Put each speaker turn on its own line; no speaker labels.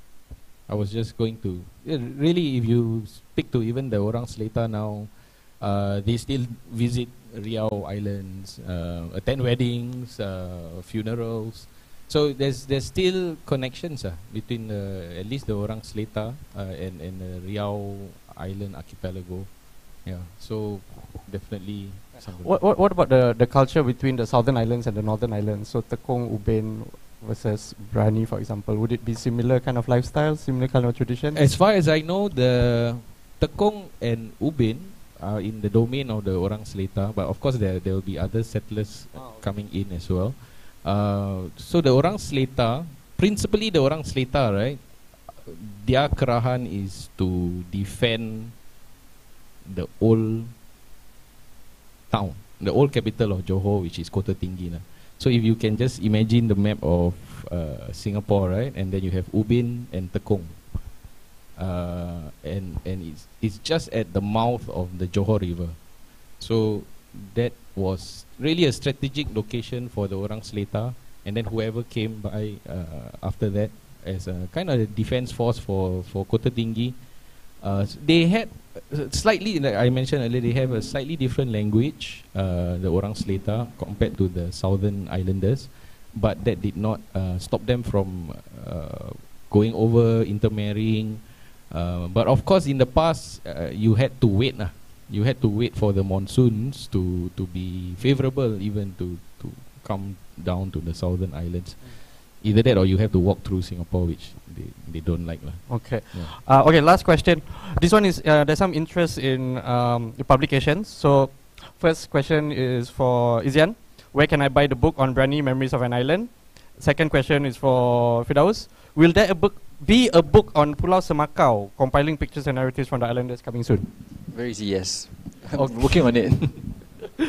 I was just going to really if you speak to even the Orang Seletar now, uh, they still visit Riau Islands, uh, attend weddings, uh, funerals. So there's there's still connections uh, between the, at least the Orang Seletar uh, and and the Riau Island archipelago. Yeah, so definitely.
What, what, what about the, the culture between the southern islands and the northern islands? So Tekong, Ubin versus Brani, for example. Would it be similar kind of lifestyle, similar kind of tradition?
As far as I know, the Tekong and Ubin are in the domain of the Orang Seletar, but of course there there will be other settlers uh, coming in as well. Uh, so the Orang Seletar, principally the Orang Seletar, right? Their kerahan is to defend the old town, the old capital of Johor, which is Kota Tinggi. Lah. So if you can just imagine the map of uh, Singapore, right, and then you have Ubin and Tekong, uh, and and it's it's just at the mouth of the Johor River, so that was really a strategic location for the Orang Seletar, and then whoever came by uh, after that as a kind of a defense force for for Kota Tinggi, uh, they had uh, slightly like I mentioned earlier, they have a slightly different language, uh, the Orang Seletar compared to the Southern Islanders, but that did not uh, stop them from uh, going over intermarrying. Uh, but of course, in the past, uh, you had to wait. Uh, you had to wait for the monsoons to to be favorable, even to to come down to the Southern Islands. Either that, or you have to walk through Singapore, which they, they don't like. lah.
Okay.
Yeah.
Uh, okay, last question. This one is uh, there's some interest in um, the publications. So, first question is for Izian. Where can I buy the book on Brani Memories of an Island? Second question is for Firdaus. Will there a book be a book on Pulau Semakau compiling pictures and narratives from the islanders coming soon?
Very easy, yes. I'm
Okay.
working on it.